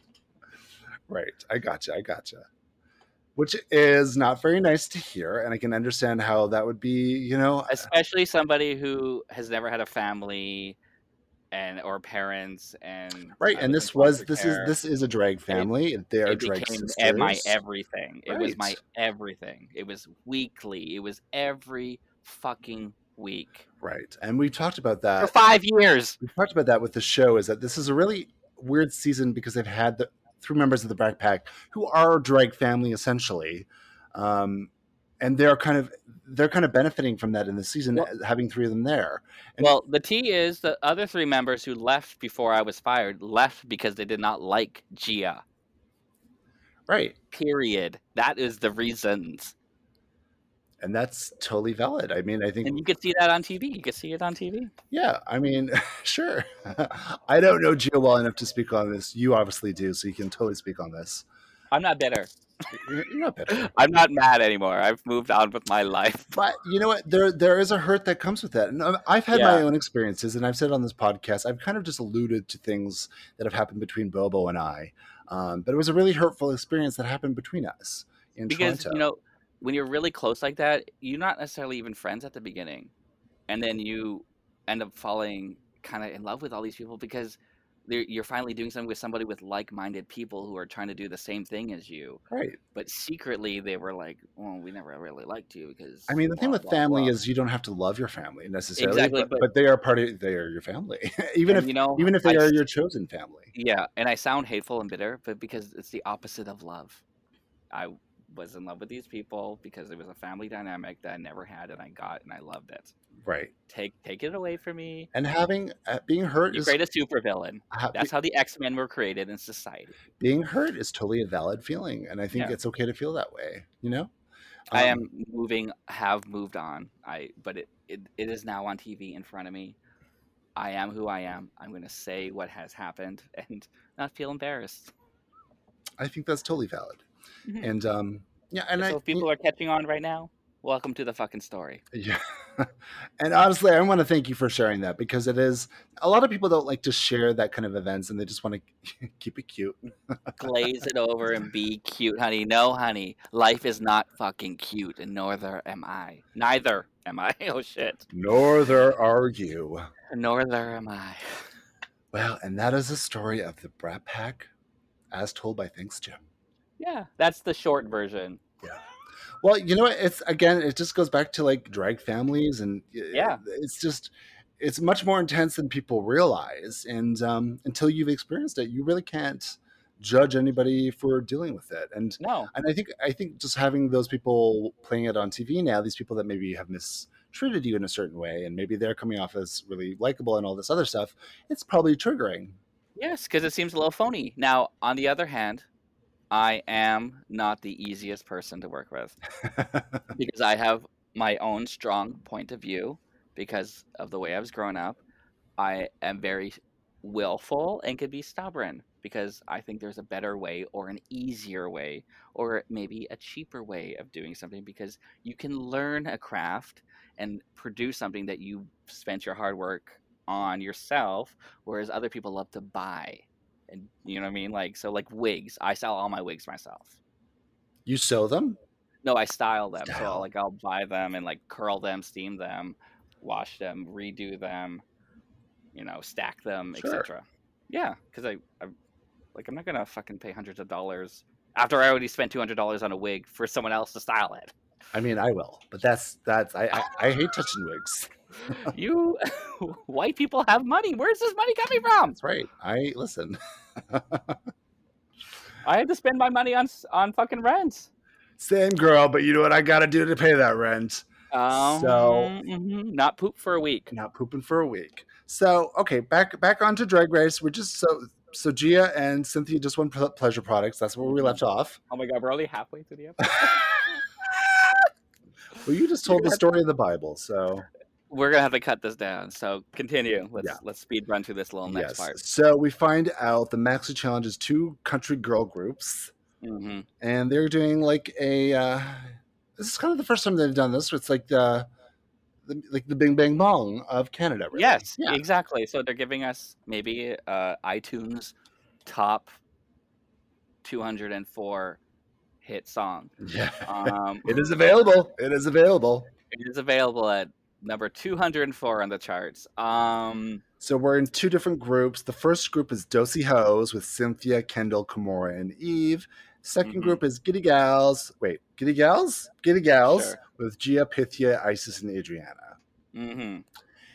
Right. I gotcha. I gotcha. Which is not very nice to hear. And I can understand how that would be, you know, Especially somebody who has never had a family and or parents and right. I And this in foster was, this is, care. this is a drag family. they are it drag became sisters. e- my everything. It was my Right. everything. It was weekly. It was every fucking week right. And we talked about for that. five years. We talked about that with the show is that this is a really weird season because they've had the three members of the backpack who are drag family essentially. Um, and they're kind of they're kind of benefiting from that in the season, uh, Well- having three of them there. And- Well, the tea is the other three members who left before I was fired left because they did not like Gia. Right. Period. That is the reasons. And that's totally valid. I mean, I think And you could see that on TV. You could see it on TV. Yeah, I mean, sure. I don't know Gio well enough to speak on this. You obviously do, so you can totally speak on this. I'm not bitter. You're you're not bitter, I'm not mad anymore. I've moved on with my life. but you know what? There, there is a hurt that comes with that, and I- I've had my Yeah. own experiences, and I've said on this podcast, I've kind of just alluded to things that have happened between Bobo and I. Um, but it was a really hurtful experience that happened between us in Because, Toronto. you know, when you're really close like that, you're not necessarily even friends at the beginning. And then you end up falling kind of in love with all these people because they're- you're finally doing something with somebody with like minded people who are trying to do the same thing as you. right? But secretly, they were like, well, we never really liked you because. I mean, the thing blah, with blah, family blah." is you don't have to love your family necessarily, Exactly, but, but- but they are part of they are your family, even And, if you know, even if they I are s- your chosen family. Yeah, and I sound hateful and bitter, but because it's the opposite of love. I was in love with these people because it was a family dynamic that I never had and I got and I loved it. Right. Take take it away from me. And having uh, being hurt You is create a supervillain. ha- That's how the X Men were created in society. being hurt is totally a valid feeling, and I think Yeah. it's okay to feel that way. You know, I Um, am moving have moved on. I but it, it it is now on TV in front of me. I am who I am. I'm gonna say what has happened and not feel embarrassed. I think that's totally valid. Mhm. And um, yeah, and I so if people are catching on right now, welcome to the fucking story. yeah. and honestly, I want to thank you for sharing that because it is a lot of people don't like to share that kind of events, and they just want to keep it cute. glaze it over and be cute, honey. No, honey, life is not fucking cute, and neither am I. Neither am I. Oh shit. Norther are you? Neither am I. Well, and that is the story of the Brat Pack, as told by Thanks Jim. Yeah, that's the short version. Well, you know, what? it's again, it just goes back to like drag families, and uh, Yeah. it's just it's much more intense than people realize, and um, until you've experienced it, you really can't judge anybody for dealing with it. And No, and I think I think just having those people playing it on TV now, these people that maybe have mistreated you in a certain way, and maybe they're coming off as really likable and all this other stuff, it's probably triggering. yes, because it seems a little phony. Now, on the other hand, I am not the easiest person to work with because I have my own strong point of view because of the way I was growing up. I am very willful and could be stubborn because I think there's a better way or an easier way or maybe a cheaper way of doing something because you can learn a craft and produce something that you spent your hard work on yourself whereas other people love to buy and you know what I mean like so like wigs I sell all my wigs myself you sew them, no, I style them. So Style. I'll, like I'll buy them and like curl them, steam them, wash them, redo them, you know, stack them, Sure. etc. Yeah, because I, I like I'm not gonna fucking pay hundreds of dollars after I already spent two hundred dollars on a wig for someone else to style it. I mean, I will, but that's that's I I, I hate touching wigs. you white people have money. Where's this money coming from? That's right. I listen. I had to spend my money on on fucking rent. Same girl, but you know what I got to do to pay that rent? Um, So- mhm, not poop for a week. Not pooping for a week. So okay, back back onto Drag Race. We're just so so Gia and Cynthia just won ple- pleasure products. That's where we left off. Oh my god, we're only halfway through the episode. Well, you just told the story of the Bible, so We're gonna have to cut this down. So continue. Let's Yeah. let's speed run through this little next part. So we find out the Maxi Challenge is two country girl groups, hmm and they're doing like a. Uh, this is kind of the first time they've done this. It's like the, the like the Bing Bang Bong of Canada. Really. Yes, Yeah. exactly. So they're giving us maybe uh, iTunes top 204 hit song. Yeah. Um, it is available. It is available. it is available at number 204 on the charts. Um, So we're in two different groups. The first group is Dosey Hoes with Cynthia, Kendall, Kimora, and Eve. 2nd Mhm. group is Giddy Gals. Wait, Giddy Gals? Giddy Gals Sure. with Gia, Pythia, Isis, and Adriana. mhm.